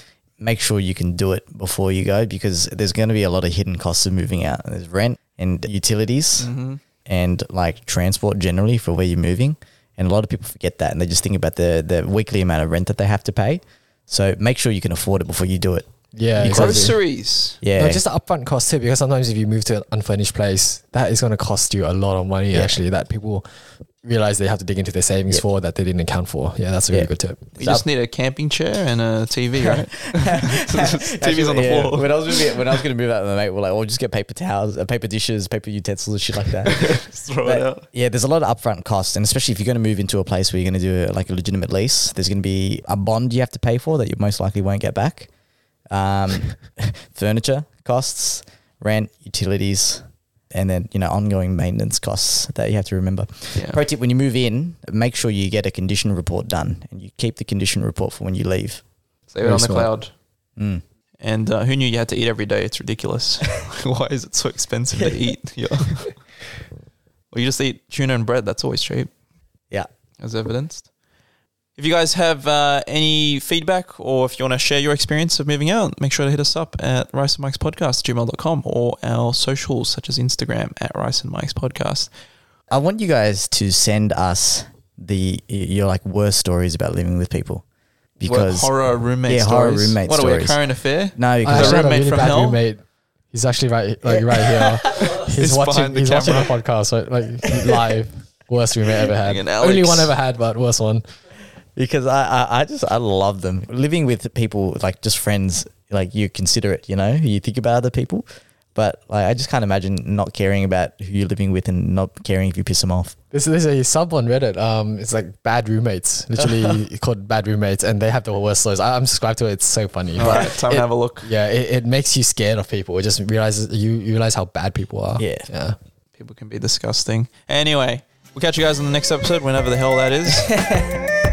Make sure you can do it before you go because there's going to be a lot of hidden costs of moving out. There's rent and utilities Mm-hmm. and like transport generally for where you're moving. And a lot of people forget that and they just think about the, the weekly amount of rent that they have to pay. So make sure you can afford it before you do it. Yeah, You exactly. Groceries. Yeah. No, just the upfront cost too, because sometimes if you move to an unfurnished place, that is going to cost you a lot of money. Yeah. Actually, that people realize they have to dig into their savings Yeah. for that they didn't account for. Yeah, that's a really Yeah. good tip. You just need a camping chair and a TV, right? TV's on the Actually, yeah. floor. When I was moving, when I was going to move out, with my mate were like, "Well, just get paper towels, uh, paper dishes, paper utensils, and shit like that." Throw But, it out. yeah, there's a lot of upfront costs, and especially if you're going to move into a place where you're going to do like a legitimate lease, there's going to be a bond you have to pay for that you most likely won't get back. Um, furniture costs, rent, utilities, and then you know ongoing maintenance costs that you have to remember. Yeah. Pro tip: when you move in, make sure you get a condition report done, and you keep the condition report for when you leave. Save it on the smart. cloud. Mm. And uh, who knew you had to eat every day? It's ridiculous. Why is it so expensive to eat? Yeah. well, you just eat tuna and bread. That's always cheap. Yeah. As evidenced. If you guys have uh, any feedback or if you want to share your experience of moving out, make sure to hit us up at rice and mike's podcast, gmail.com, or our socials such as Instagram at rice and mike's podcast. I want you guys to send us the your like worst stories about living with people because horror roommate yeah, stories. horror roommate what are we, a stories. current affair? no, I because The actually had a roommate really from bad hell? roommate. He's actually right, like right here. He's, He's watching. behind the He's watching the camera. podcast, right? like live. Worst roommate ever had. Friggin' Only Alex. one ever had, but worst one. because I, I I just I love them living with people like just friends like you consider it you know you think about other people but like I just can't imagine not caring about who you're living with and not caring if you piss them off This is a sub on Reddit. Um, it's like bad roommates, literally called bad roommates, and they have the worst stories. I, I'm subscribed to it. It's so funny. All but right, time to it- have a look. Yeah, it, it makes you scared of people. It just realizes you, you realize how bad people are. Yeah. yeah. People can be disgusting. Anyway, we'll catch you guys in the next episode, whenever the hell that is.